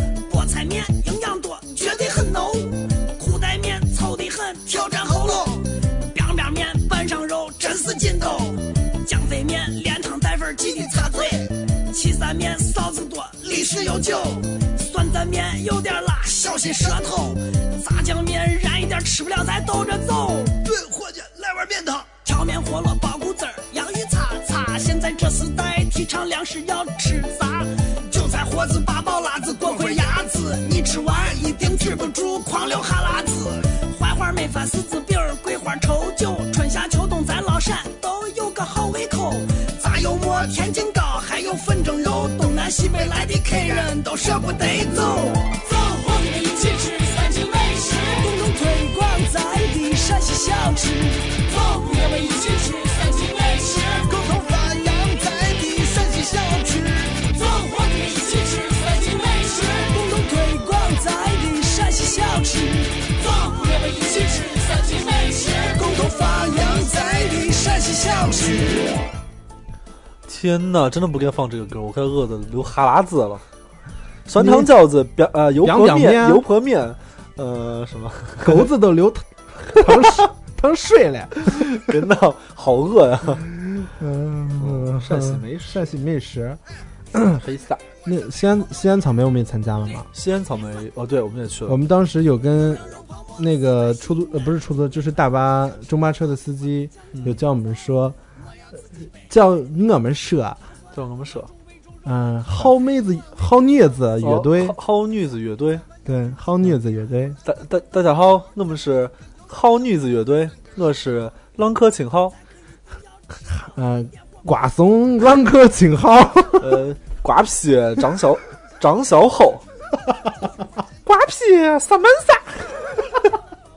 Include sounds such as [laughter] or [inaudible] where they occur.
菠菜面营养多，绝对很浓；裤带面臭的很，挑战喉咙；凉凉面拌上肉，真是劲头；江飞面连汤带粉，记得擦嘴；岐山面臊子多，历史悠久；酸蘸面有点辣，小心舌头；炸酱面燃一点，吃不了咱兜着走。对，伙计，来碗面汤。荞面、饸饹、苞谷汁儿、洋芋擦擦。现在这时代提倡粮食要吃杂，韭菜、盒子、八宝、辣子、锅盔、鸭子，你吃完一定止不住狂流哈喇子。槐花、美发、柿子饼儿、桂花、稠酒，春夏秋冬咱老陕都有个好胃口。炸油馍、天津糕，还有粉蒸肉，东南西北来的客人都舍不得走。走，我们一起吃三秦美食，共同推广咱的陕西小吃。走，我们一起吃三秦美食，共同发扬咱的陕西小吃。走，我们一起吃三秦美食，共同推广咱的陕西小吃。走，我们一起吃三秦美食，共同发扬咱的陕西小吃。天哪，真的不该放这个歌，我快饿得流哈喇子了。酸汤饺子、表呃油凉泼凉面啊面、油泼面，呃什么？狗 [laughs] 子都 [laughs] 流疼水疼水了。真的好饿呀、嗯，陕西美食陕西美食。黑撒。那西安西安草莓我们也参加了嘛？西安草莓哦，对，我们也去我了。们当时有跟那个出租呃不是出租，就是大巴中巴车的司机有叫我们说，呃叫我们说，叫什么社？嗯，好妹子好女子乐队哦，好好女子乐队。对，好女子乐队，大大大家好，我们是好女子乐队，我是浪客秦昊。嗯，瓜怂啷个请好， [laughs] 呃，瓜皮张小张小厚，瓜皮萨门 [laughs] 萨。